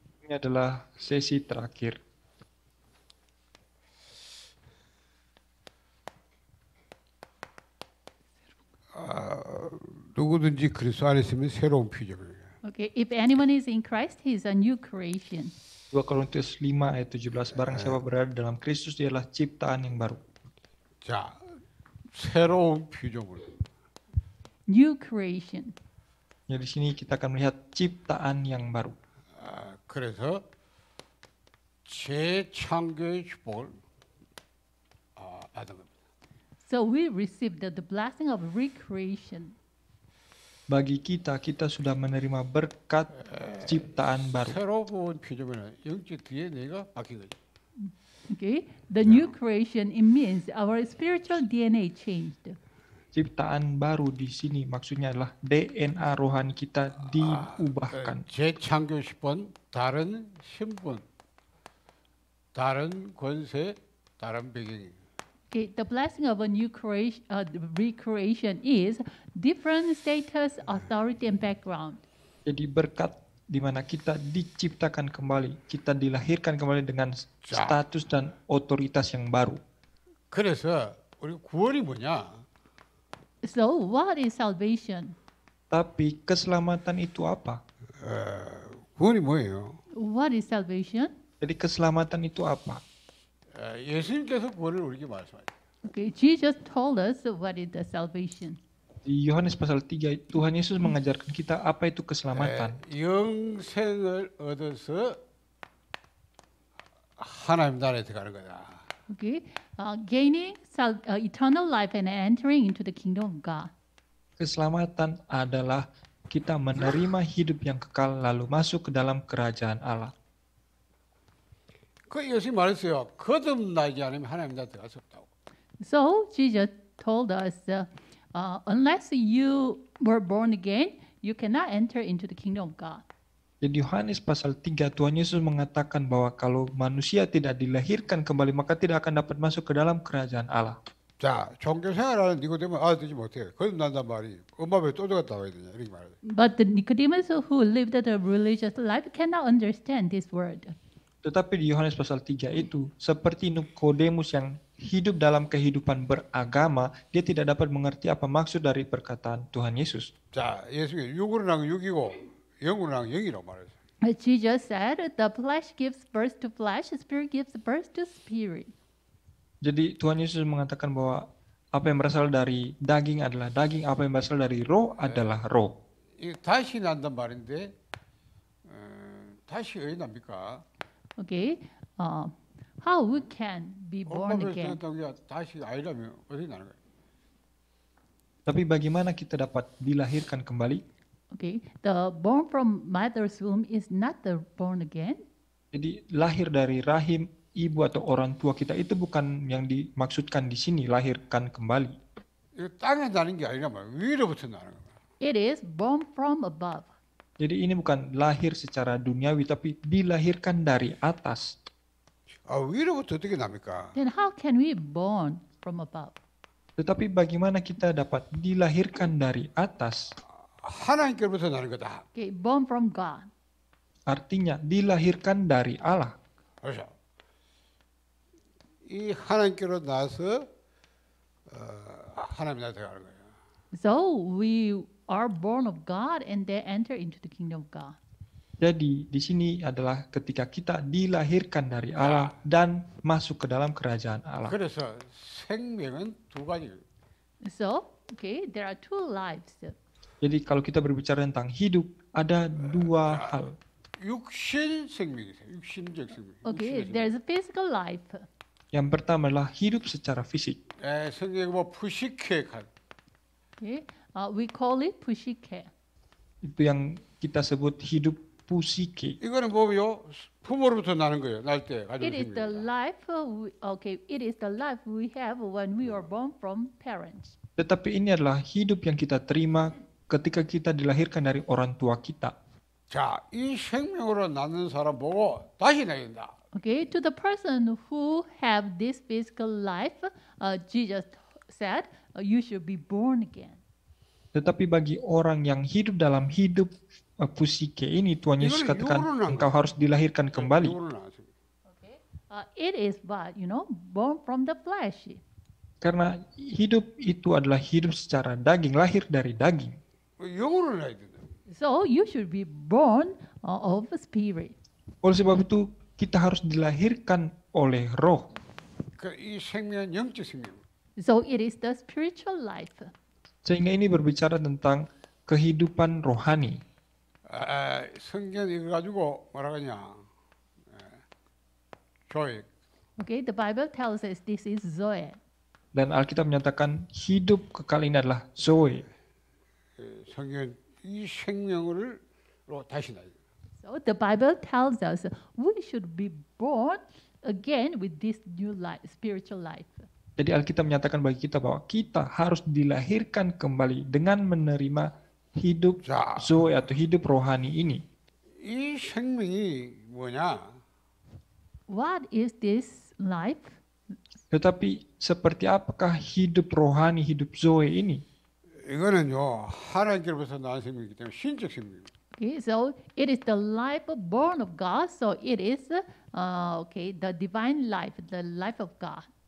Ini adalah sesi terakhir. Uh, 누구든지 그리스도 안에 있으면 새로운 피조물이에요. Okay, if anyone is in Christ, he is a new creation. 2 Korintus 5 ayat 17 barang siapa berada dalam Kristus dialah ciptaan yang baru. 자, 새로운 피조물. New creation. Ya di sini kita akan melihat ciptaan yang baru. 아, 그래서 재창조의 축복을 아, 받은 겁니다. So we received the, the blessing of recreation. Bagi kita, kita sudah menerima berkat ciptaan baru. 피조물은 바뀐 거죠. Okay, the new creation it means our spiritual DNA changed ciptaan baru di sini maksudnya adalah DNA rohani kita diubahkan. 다른 신분, 다른 권세, 다른 배경. Okay, the blessing of a new creation, uh, recreation is different status, authority, and background. Jadi berkat di mana kita diciptakan kembali, kita dilahirkan kembali dengan status dan otoritas yang baru. 그래서 우리 구원이 뭐냐? So what is salvation? Tapi keselamatan itu apa? Uh, what is salvation? Jadi keselamatan itu apa? Uh, Okay, Jesus told us what is the salvation. Di Yohanes pasal 3 Tuhan Yesus mengajarkan kita apa itu keselamatan. Uh, 영생을 얻어서 하나님 나라에 들어가는 거다. Okay uh, gaining uh, eternal life and entering into the kingdom of God. Keselamatan adalah kita menerima hidup yang kekal lalu masuk ke dalam kerajaan Allah. 그 말했어요. 거듭나지 않으면 하나님 나라 들어갈 수 없다고. So Jesus told us, uh, uh, unless you were born again, you cannot enter into the kingdom of God. Jadi Yohanes pasal 3 Tuhan Yesus mengatakan bahwa kalau manusia tidak dilahirkan kembali maka tidak akan dapat masuk ke dalam kerajaan Allah. 자, 종교 생활하는 니고데모 아 되지 말이 But the Nicodemus who lived a religious life cannot understand this word. Tetapi di Yohanes pasal 3 itu seperti Nikodemus yang hidup dalam kehidupan beragama, dia tidak dapat mengerti apa maksud dari perkataan Tuhan Yesus. 자, 예수님 육으로 난 육이고 영으로랑 영이라고 말했어요. Jesus said, the flesh gives birth to flesh, spirit gives birth to spirit. Jadi Tuhan Yesus mengatakan bahwa apa yang berasal dari daging adalah daging, apa yang berasal dari roh eh, adalah roh. 다시 난단 말인데 다시 어디 납니까? Okay, uh, how we can be born again? 다시 아이라면 어디 나는 거야? Tapi bagaimana kita dapat dilahirkan kembali? Okay, the born from mother's womb is not the born again. Jadi lahir dari rahim ibu atau orang tua kita itu bukan yang dimaksudkan di sini lahirkan kembali. It is born from above. Jadi ini bukan lahir secara duniawi tapi dilahirkan dari atas. Then how can we born from above? Tetapi bagaimana kita dapat dilahirkan dari atas? 하나님께로부터 나는 거다. Okay, born from God. Artinya dilahirkan dari Allah. 그렇죠. 이 하나님께로 나서 하나님 나라 거예요. So we are born of God and they enter into the kingdom of God. Jadi di sini adalah ketika kita dilahirkan dari Allah dan masuk ke dalam kerajaan Allah. 그래서 생명은 두 가지. So, okay, there are two lives. Jadi kalau kita berbicara tentang hidup, ada dua ya, hal. Okay, there's a physical life. Yang pertama adalah hidup secara fisik. Okay, uh, we call it pushike. Itu yang kita sebut hidup pushike. 이거는 뭐요? 부모로부터 나는 거예요. 날때 가지고 It is the life okay, it is the life we have when we are born from parents. Tetapi ini adalah hidup yang kita terima ketika kita dilahirkan dari orang tua kita. 자, 이 생명으로 낳는 사람 보고 다시 내린다. Okay, to the person who have this physical life, uh, Jesus said, uh, you should be born again. Tetapi bagi orang yang hidup dalam hidup uh, fusike ini, Tuhan Yesus katakan, engkau harus dilahirkan kembali. Okay. Uh, it is but, you know, born from the flesh. Karena hidup itu adalah hidup secara daging, lahir dari daging. So you should be born uh, of a spirit. Oleh sebab itu kita harus dilahirkan oleh roh. So it is the spiritual life. Sehingga ini berbicara tentang kehidupan rohani. Okay, the Bible tells us this is Zoe. Dan Alkitab menyatakan hidup kekal ini adalah Zoe. So the Bible tells us we should be born again with this new life, spiritual life. Jadi Alkitab menyatakan bagi kita bahwa kita harus dilahirkan kembali dengan menerima hidup zoe atau hidup rohani ini. 이 생명이 What is this life? Tetapi seperti apakah hidup rohani, hidup zoe ini? 이거는요 하나님께로부터 난 생명이기 때문에 신적 생명입니다. Okay, so it is the life born of God. So it is uh, okay the divine life, the life of God.